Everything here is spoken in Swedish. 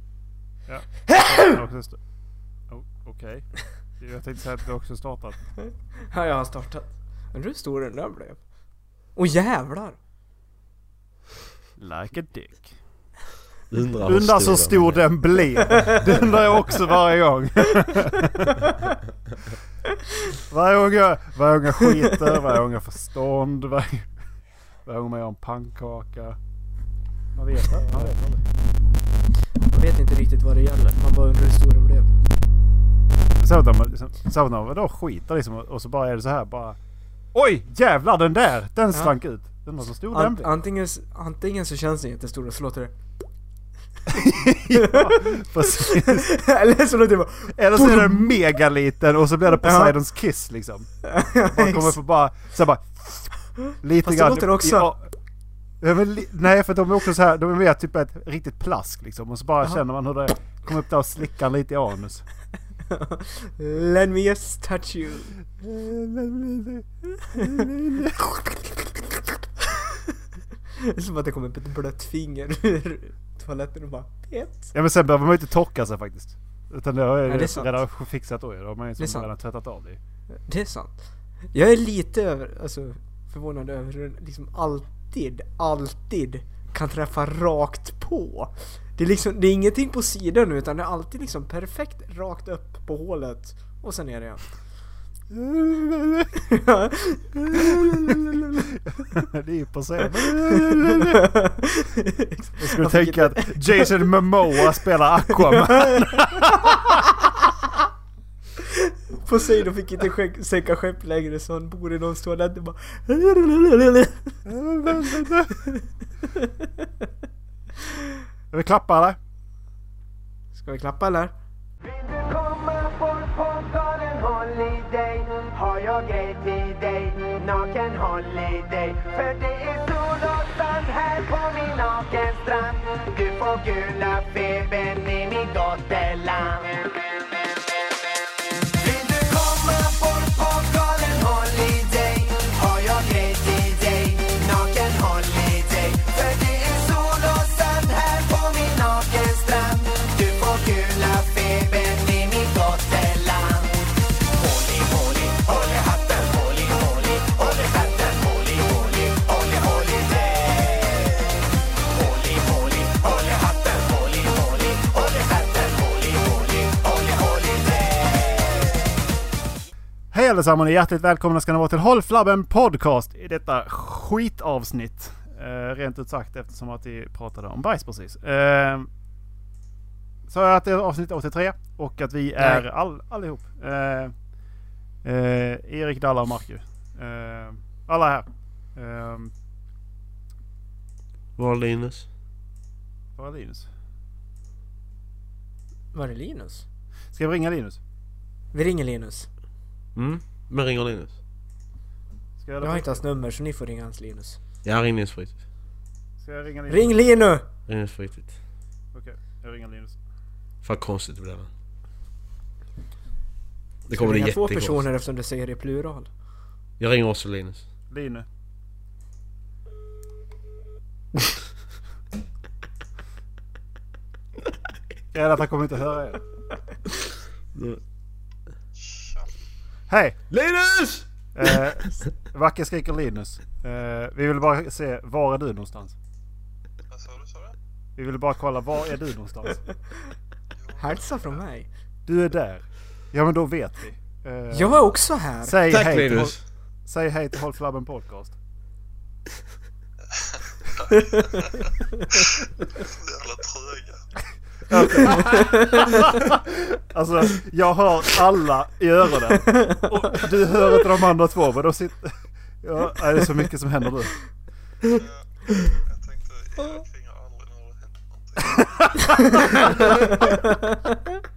Ja. Jag har också sta- oh, Okej. Jag tänkte säga att du också startat. Ja, jag har startat. Undrar hur stor den där blev. Åh jävlar! Like a dick. Undrar hur Undrar så stor den den blev. Det undrar jag också varje gång. Varje gång jag, varje gång jag skiter, varje gång jag får stånd, varje, varje gång man gör en pannkaka. Man vet aldrig. Man vet aldrig. Man vet inte riktigt vad det gäller. Man bara undrar hur stor den blev. Särskilt när man, liksom, särskilt när man då skiter liksom och- och så bara är det så här bara. Oj! Jävlar den där! Den slank ut. Den var så stor den An- blev. antingen, s- antingen så känns den jättestor och så låter det... Ja, precis. Eller så låter det bara... Eller så är den megaliten och så blir det Poseidons kiss liksom. Man kommer få bara, så här bara lite Fast det grann. låter också- Ja, ja, men li- nej för de är också så här, de är mer typ ett riktigt plask liksom och så bara känner man hur det kommer upp där och slickar lite i anus. Let me just touch you. Det är som att det kommer upp ett blött finger ur toaletten och bara... Pet. Ja men sen behöver man ju inte torka sig faktiskt. Utan det har jag Ja, ju det är sant. redan fixat då ju. Då har man ju Det som är sant. redan tvättat av det ju. Det är sant. Jag är lite över, alltså, förvånad över hur den liksom alltid, alltid kan träffa rakt på. Det är liksom, det är ingenting på sidan nu utan det är alltid liksom perfekt rakt upp på hålet och sen är det igen. det är ju på scen. Jag skulle Jag fick tänka att Jason Momoa spelar Aquaman. Poseidon fick inte skäck, sänka skepp längre så han bor i någons toalett och bara Vi klappar eller? Ska vi klappa eller? Vill du komma bort på galen holiday? Har jag grej till dig? Naken holiday. För det är sol och sand här på min nakenstrand. Du får gula febern i mitt dotterland. Vill du komma bort på galen holiday? Har jag grej till dig? Naken holiday. För det är sol och sand här på min nakenstrand. Du får gula febern i mitt gotteland. Håli, håli, håli hatten, håli, håli, håli hatten, håli, håli, håli holiday. Håli, håli, håli hatten, håli, håli, håli hatten, håli, håli, håli holiday. Hej allesammans och hjärtligt välkomna ska ni vara till Håll Flabben Podcast i detta skitavsnitt. Eh, rent ut sagt eftersom att vi pratade om bajs precis. Eh, så jag att det är avsnitt 83 och att vi är Nej. all, allihop. Eh, eh, Erik, Dalla och Marcus. Eh, alla är här. Eh, Var Linus? var är Linus? Var är Linus? Ska vi ringa Linus? Vi ringer Linus. Mm? Men ringer Linus? Ska jag, Jag har inte hans nummer så ni får ringa hans Linus. Mm. Ja, ring Linus fritid. ska jag ringa Linus? Ring Linus! Linus fritid. Okej, jag ringer Linus. Fan konstigt det blev. Det Ska kommer bli ringa två jättekonstigt. personer eftersom du säger det i plural. Jag ringer också Linus. Linus. Jag är rädd att han kommer inte höra er. Hej! Linus! Eh, Vacke skriker Linus. Eh, vi vill bara se, var är du någonstans? Vad sa du, sa du? Vi vill bara kolla, var är du någonstans? Hälsa från mig. Du är där. Ja men då vet vi. Eh, Jag är också här. säg, Tack hej till, Linus! Håll- säg hej till Håll Flabben Podcast. Jävla tröga. Alltså jag hör alla i öronen. Och du hör inte de andra två men de sitter... Ja, nej, det är så mycket som händer nu. Jag tänkte, Erik ringer aldrig när det händer någonting.